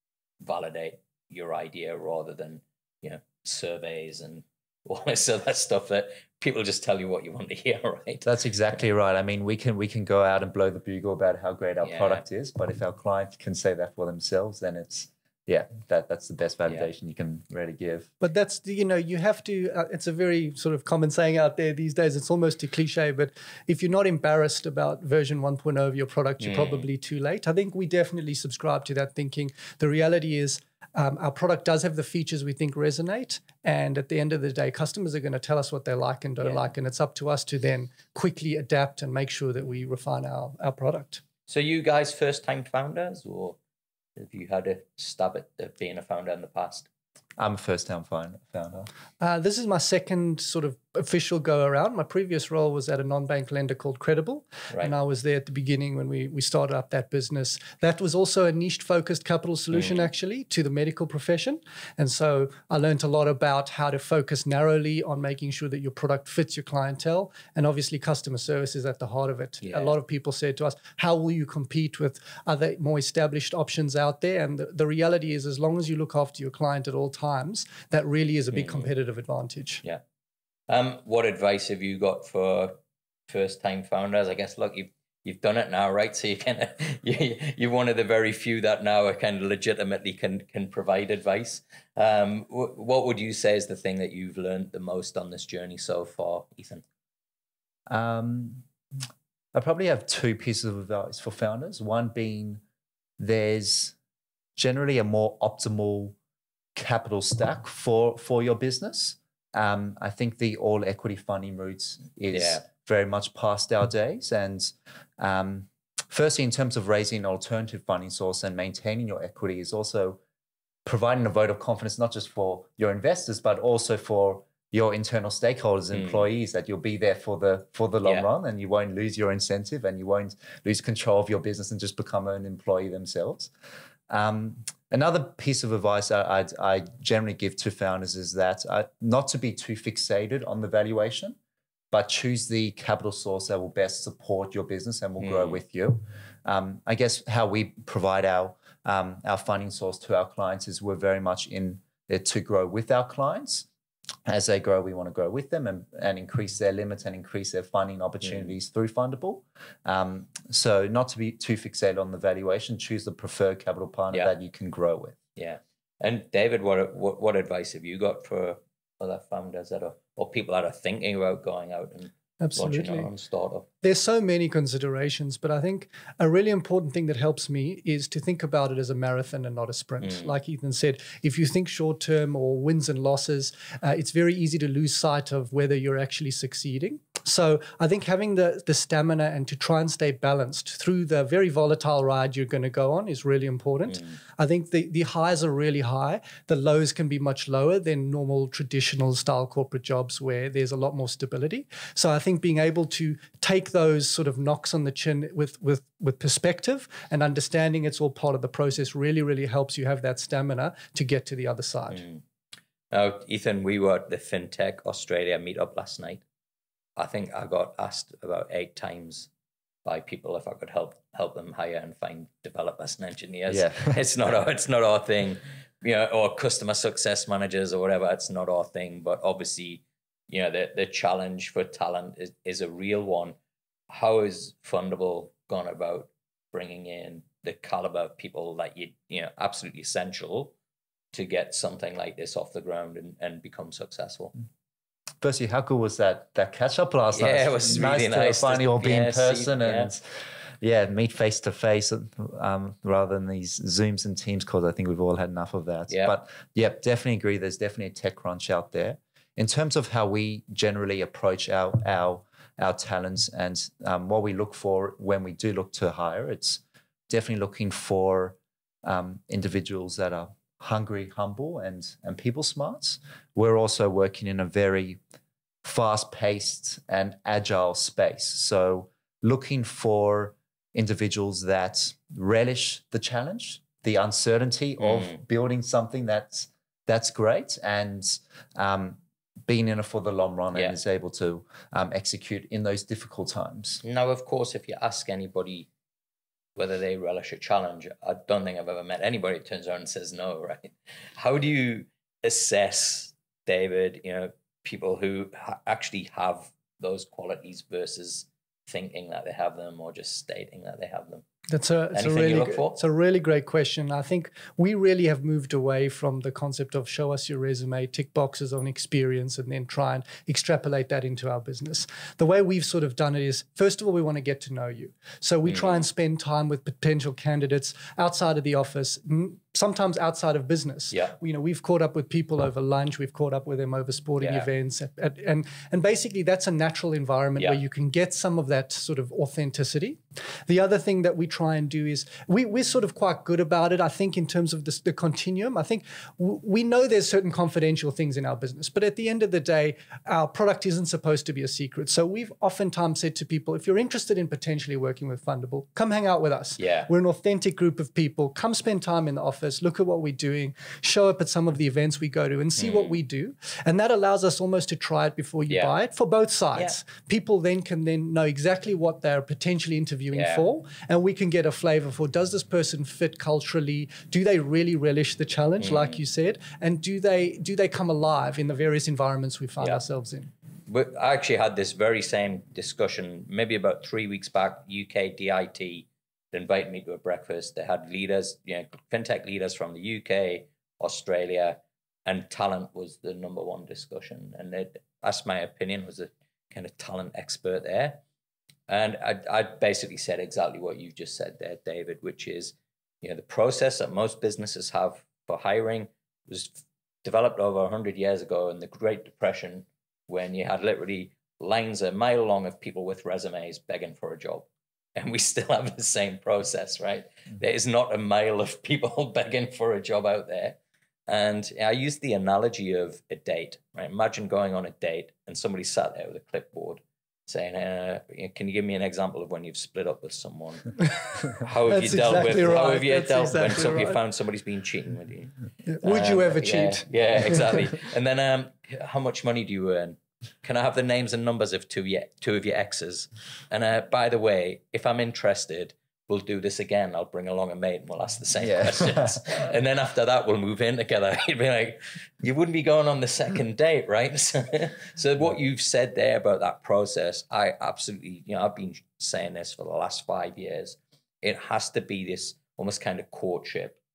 validate your idea rather than you know surveys and all this other stuff that people just tell you what you want to hear, right? That's exactly right. I mean, we can we can go out and blow the bugle about how great our Yeah. product is, but if our client can say that for themselves, then it's yeah, that that's the best validation you can really give. But that's the, you know you have to. Uh, it's a very sort of common saying out there these days. It's almost a cliche, but if you're not embarrassed about version 1.0 of your product, you're Mm. probably too late. I think we definitely subscribe to that thinking. The reality is. Um, our product does have the features we think resonate, and at the end of the day, customers are going to tell us what they like and don't Yeah. like, and it's up to us to then quickly adapt and make sure that we refine our, our product. So you guys first time founders or Have you had a stab at being a founder in the past? I'm a first time founder. Uh, this is my second sort of official go around. My previous role was at a non bank lender called Credabl. Right. And I was there at the beginning when we, we started up that business. That was also a niche focused capital solution, mm. actually, to the medical profession. And so I learned a lot about how to focus narrowly on making sure that your product fits your clientele. And obviously, customer service is at the heart of it. Yeah. A lot of people said to us, How will you compete with other more established options out there? And the, the reality is, as long as you look after your client at all times, that really is a big mm. competitive advantage. Yeah. Um, what advice have you got for first time founders? I guess look, you've you've done it now, right? So you kind of you, you're one of the very few that now are kind of legitimately can can provide advice. Um, what would you say is the thing that you've learned the most on this journey so far, Ethan? Um, I probably have two pieces of advice for founders. One being there's generally a more optimal capital stack for for your business. Um, I think the all equity funding route is yeah. very much past our days. And um, firstly, in terms of raising an alternative funding source and maintaining your equity, is also providing a vote of confidence not just for your investors but also for your internal stakeholders, mm. employees, that you'll be there for the for the long yeah. run, and you won't lose your incentive, and you won't lose control of your business and just become an employee themselves. Um, Another piece of advice I, I, I generally give to founders is that uh, not to be too fixated on the valuation, but choose the capital source that will best support your business and will mm. grow with you. Um, I guess how we provide our um, our funding source to our clients is we're very much in there to grow with our clients as they grow, we want to grow with them and, and increase their limits and increase their funding opportunities mm. through Fundabl. Um, so, not to be too fixated on the valuation, choose the preferred capital partner yeah. that you can grow with. Yeah. And David, what, what what advice have you got for other founders that are or people that are thinking about going out and Absolutely. on startup. There's so many considerations, but I think a really important thing that helps me is to think about it as a marathon and not a sprint. Mm. Like Ethan said, if you think short term or wins and losses, uh, it's very easy to lose sight of whether you're actually succeeding. So I think having the the stamina and to try and stay balanced through the very volatile ride you're going to go on is really important. Mm. I think the the highs are really high. The lows can be much lower than normal traditional style corporate jobs where there's a lot more stability. So I think being able to take those sort of knocks on the chin with with with perspective and understanding it's all part of the process really really helps you have that stamina to get to the other side. Mm. Now, Ethan, we were at the FinTech Australia meetup last night I think I got asked about eight times by people if I could help help them hire and find developers and engineers. Yeah. it's not our, it's not our thing, you know, or customer success managers or whatever. It's not our thing. But obviously, you know, the the challenge for talent is, is a real one. How is Fundabl gone about bringing in the caliber of people that you you know absolutely essential to get something like this off the ground and, and become successful? Mm firstly, how cool was that that catch up last yeah, night? Yeah, it was nice really to nice finally all be yeah, in person see, and yeah. meet face to face um, rather than these Zooms and Teams calls. I think we've all had enough of that. Yeah. But yeah, definitely agree. There's definitely a tech crunch out there. In terms of how we generally approach our our our talents and um, what we look for when we do look to hire, it's definitely looking for um, individuals that are hungry, humble, and and people smarts. We're also working in a very fast-paced and agile space. So looking for individuals that relish the challenge, the uncertainty mm. of building something that's that's great, and um, being in it for the long run yeah. and is able to um, execute in those difficult times. Now, of course, if you ask anybody whether they relish a challenge. I don't think I've ever met anybody who turns around and says no, right? How do you assess, David, you know, people who ha- actually have those qualities versus thinking that they have them or just stating that they have them? That's a, it's a really it's a really great question. I think we really have moved away from the concept of show us your resume, tick boxes on experience, and then try and extrapolate that into our business. The way we've sort of done it is first of all, we want to get to know you. So we mm. try and spend time with potential candidates outside of the office, sometimes outside of business. Yeah. You know, we've caught up with people over lunch, we've caught up with them over sporting yeah. events. At, at, and and basically that's a natural environment yeah. where you can get some of that sort of authenticity. The other thing that we try and do is we, we're sort of quite good about it, I think, in terms of this, the continuum. I think we know there's certain confidential things in our business, but at the end of the day, our product isn't supposed to be a secret. So we've oftentimes said to people, if you're interested in potentially working with Fundabl, come hang out with us. Yeah. We're an authentic group of people. Come spend time in the office, look at what we're doing, show up at some of the events we go to and see what we do. And that allows us almost to try it before you Mm. Yeah. buy it for both sides. People then can then know exactly what they're potentially interviewing Yeah. for, and we can get a flavor for does this person fit culturally? Do they really relish the challenge, Mm. like you said? And do they do they come alive in the various environments we find Yeah. ourselves in? But I actually had this very same discussion maybe about three weeks back. UK DIT invited me to a breakfast. They had leaders, you know, fintech leaders from the UK, Australia, and talent was the number one discussion. And they asked my opinion, was a kind of talent expert there. And I, I basically said exactly what you just said there, David, which is, you know, the process that most businesses have for hiring was developed over 100 years ago in the Great Depression when you had literally lines a mile long of people with resumes begging for a job. And we still have the same process, right? There is not a mile of people begging for a job out there. And I use the analogy of a date, right? Imagine going on a date and somebody sat there with a clipboard saying, uh, Can you give me an example of when you've split up with someone? How have you dealt exactly with, how have you That's dealt exactly when some, you found somebody's been cheating with you? Would you Um, ever yeah, cheat? Yeah, exactly. and then, um, how much money do you earn? Can I have the names and numbers of two, ye- two of your exes? And uh, by the way, if I'm interested, we'll do this again. I'll bring along a mate and we'll ask the same Yeah. questions. and then after that, we'll move in together. You'd be like, you wouldn't be going on the second date, right? So, so what you've said there about that process, I absolutely, you know, I've been saying this for the last five years. It has to be this almost kind of courtship